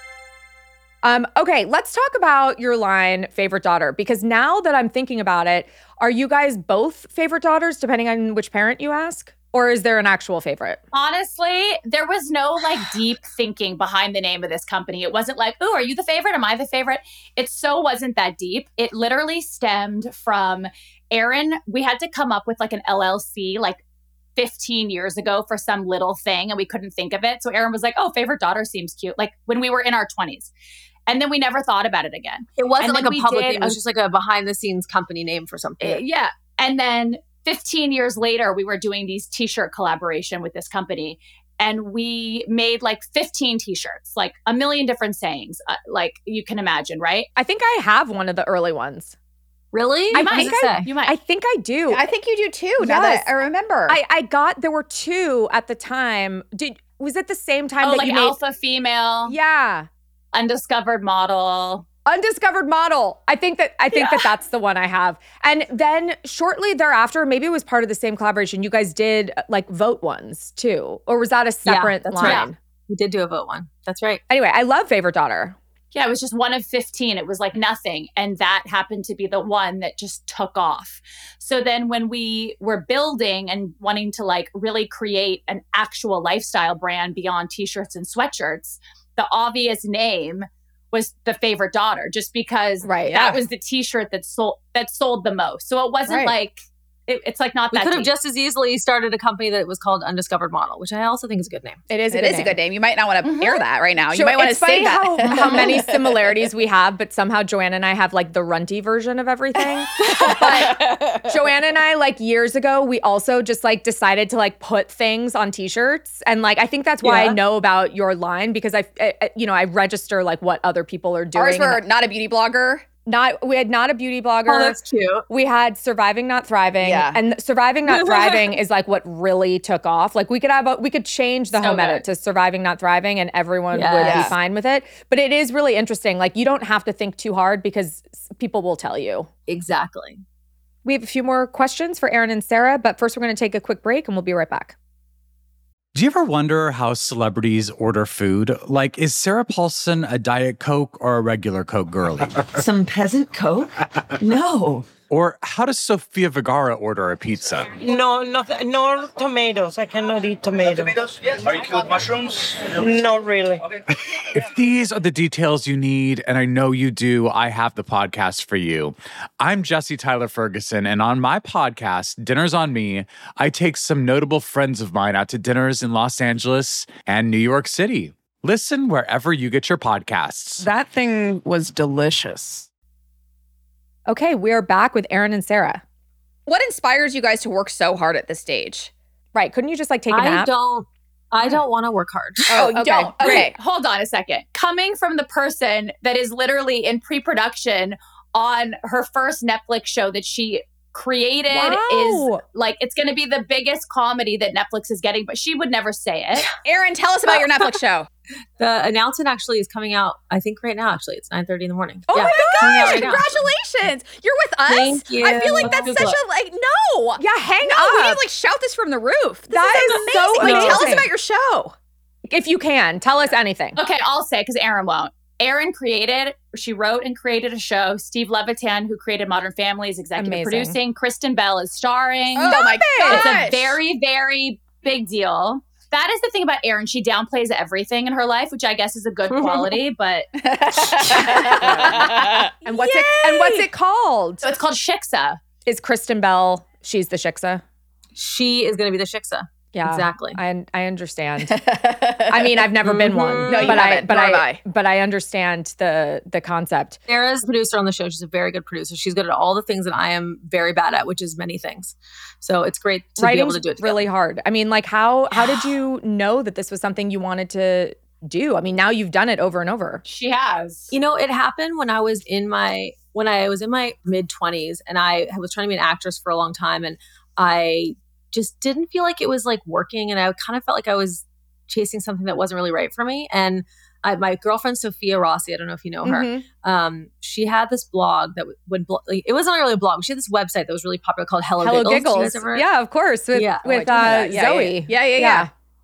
Um, okay, let's talk about your line, favorite daughter, because now that I'm thinking about it, are you guys both favorite daughters, depending on which parent you ask? Or is there an actual favorite? Honestly, there was no like deep thinking behind the name of this company. It wasn't like, oh, are you the favorite? Am I the favorite? It so wasn't that deep. It literally stemmed from Aaron. We had to come up with like an LLC like 15 years ago for some little thing and we couldn't think of it. So Aaron was like, oh, favorite daughter seems cute. Like when we were in our 20s. And then we never thought about it again. It wasn't And like then a we public did thing. It was a- just like a Eh, behind the scenes company name for something. Uh, yeah. And then 15 years later, we were doing these t shirt collaboration with this company. And we made like 15 t shirts, like a million different sayings, uh, like you can imagine, right? I think I have one of the early ones. Really? I What does think it say? You might. I think I do. I think you do too. Now that Yes. I remember, I, I got there were two at the time. Did was it the same time oh, that like you made? alpha female, Yeah, undiscovered model. undiscovered model. I think that I think that that's the one I have. And then shortly thereafter, maybe it was part of the same collaboration. You guys did uh, like vote ones too, or was that a separate that's line? right. We did do a vote one. That's right. Anyway, I love favorite daughter. Yeah, it was just one of 15. It was like nothing. And that happened to be the one that just took off. So then when we were building and wanting to like really create an actual lifestyle brand beyond t shirts and sweatshirts, the obvious name was the favorite daughter just because Right. that was the t-shirt that sold that sold the most so it wasn't Right. like it, it's like not We that could have deep. just as easily started a company that was called Undiscovered Model, which I also think is a good name. It is. A It good is a good name. You might not want to air that right now. Oh, you Jo- might want to it's funny say that. How, how many similarities we have, but somehow Joanna and I have like the runty version of everything. but Joanna and I, like years ago, we also just like decided to like put things on T-shirts, and like I think that's why I Yeah. know about your line because I, I- I- you know, I register like what other people are doing. Ours and were not a beauty blogger. not we had not a beauty blogger. Oh, that's cute. we had surviving not thriving Yeah. and surviving not thriving is like what really took off like we could have a, we could change the So home good. edit to surviving not thriving and everyone would Yes. be fine with it but it is really interesting like you don't have to think too hard because s- people will tell you Exactly. we have a few more questions for Aaron and Sarah but first we're going to take a quick break and we'll be right back Do you ever wonder how celebrities order food? Like, is Sarah Paulson a Diet Coke or a regular Coke girlie? Some peasant coke? No. or how does Sofia Vergara order a pizza? No, no, no tomatoes. I cannot eat tomatoes. tomatoes? Yes. Are you good with mushrooms? Not really. If these are the details you need, and I know you do, I have the podcast for you. I'm Jesse Tyler Ferguson, and on my podcast, Dinners on Me, I take some notable friends of mine out to dinners in Los Angeles and New York City. Listen wherever you get your podcasts. That thing was delicious. okay we're back with Aaron and Sarah What inspires you guys to work so hard at this stage? right couldn't you just like take a I nap don't. I don't want to work hard. Oh, you okay. don't. Okay. Wait, hold on a second. Coming from the person that is literally in pre production on her first Netflix show that she created is Wow. like, it's going to be the biggest comedy that Netflix is getting, but she would never say it. Aaron, tell us about your Netflix show. The announcement actually is coming out. I think right now. Actually, it's nine thirty in the morning. Oh Yeah. Coming out my gosh! right now. Congratulations! You're with us. Thank you. I feel like that's Good such luck. a like no. yeah hang no, we need up to like shout this from the roof. This That is is amazing. so Like, tell us amazing. about your show. if you can tell us anything Okay, I'll say because Aaron won't. Erin created, she wrote and created a show. Steve Levitan, who created Modern Family, is executive Amazing. producing. Kristen Bell is starring. oh my It's gosh! a very, very big deal. That is the thing about Erin. She downplays everything in her life, which I guess is a good quality, but and what's it and what's it called so it's called Shiksa. is Kristen Bell. She's the Shiksa. She is going to be the shiksa. Yeah, Exactly. I I understand. I mean, I've never been one, No, you but I haven't, but nor have I, I. but I understand the the concept. Sarah's a producer on the show. She's a very good producer. She's good at all the things that I am very bad at, which is many things. So it's great to be able Writing's to do it. Together. really hard. I mean, like how how did you know that this was something you wanted to do? I mean, now you've done it over and over. She has. You know, it happened when I was in my when I was in my mid twenties, and I was trying to be an actress for a long time, and I just didn't feel like it was like working, and I kind of felt like I was chasing something that wasn't really right for me. And I, my girlfriend Sophia Rossi, I don't know if you know her, Mhm. um, she had this blog that would blo- like, it wasn't really a blog. but She had this website that was really popular called Hello, Hello Giggles. Do you guys giggles. ever- Yeah, of course. With Yeah. with Oh, I uh, do know that. Yeah, yeah, Zoe. yeah, yeah, yeah.